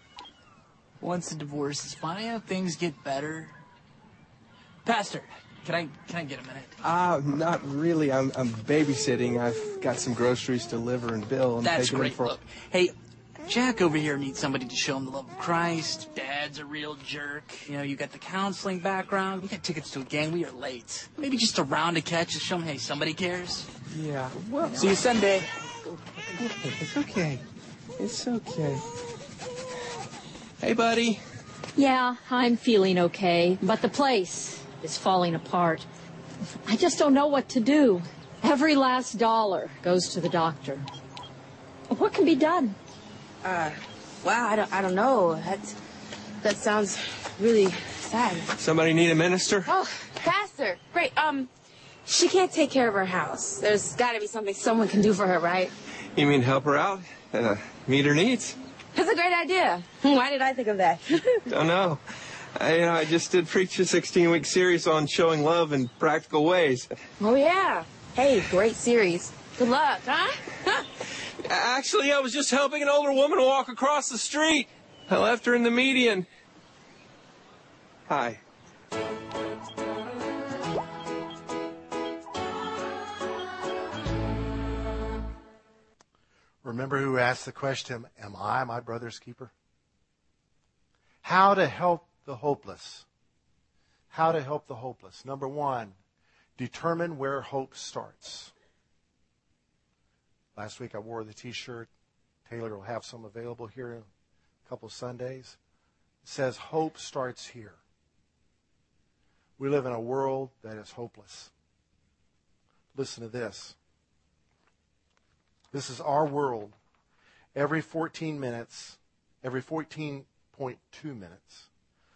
Once the divorce is final, things get better. Pastor, can I can I get a minute? Uh, not really. I'm, I'm babysitting. I've got some groceries to deliver and bill. I'm That's great. For... Look, hey, Jack over here needs somebody to show him the love of Christ. Dad's a real jerk. You know, you got the counseling background. We got tickets to a gang. We are late. Maybe just a round to catch to show him, hey, somebody cares. Yeah. Well, See you Sunday. it's okay. It's okay. Hey, buddy. Yeah, I'm feeling okay, but the place is falling apart. I just don't know what to do. Every last dollar goes to the doctor. What can be done? Uh, wow, I don't, I don't know. That, that sounds really sad. Somebody need a minister? Oh, Pastor, great. Um, she can't take care of her house. There's got to be something someone can do for her, right? You mean help her out? Uh, meet her needs? That's a great idea. Why did I think of that? Don't know. I, you know, I just did preach a 16-week series on showing love in practical ways. oh, yeah. Hey, great series. Good luck, huh? Actually, I was just helping an older woman walk across the street. I left her in the median. Hi. Remember who asked the question, Am I my brother's keeper? How to help the hopeless. How to help the hopeless. Number one, determine where hope starts. Last week I wore the t shirt. Taylor will have some available here in a couple Sundays. It says, Hope starts here. We live in a world that is hopeless. Listen to this. This is our world. Every 14 minutes, every 14.2 minutes,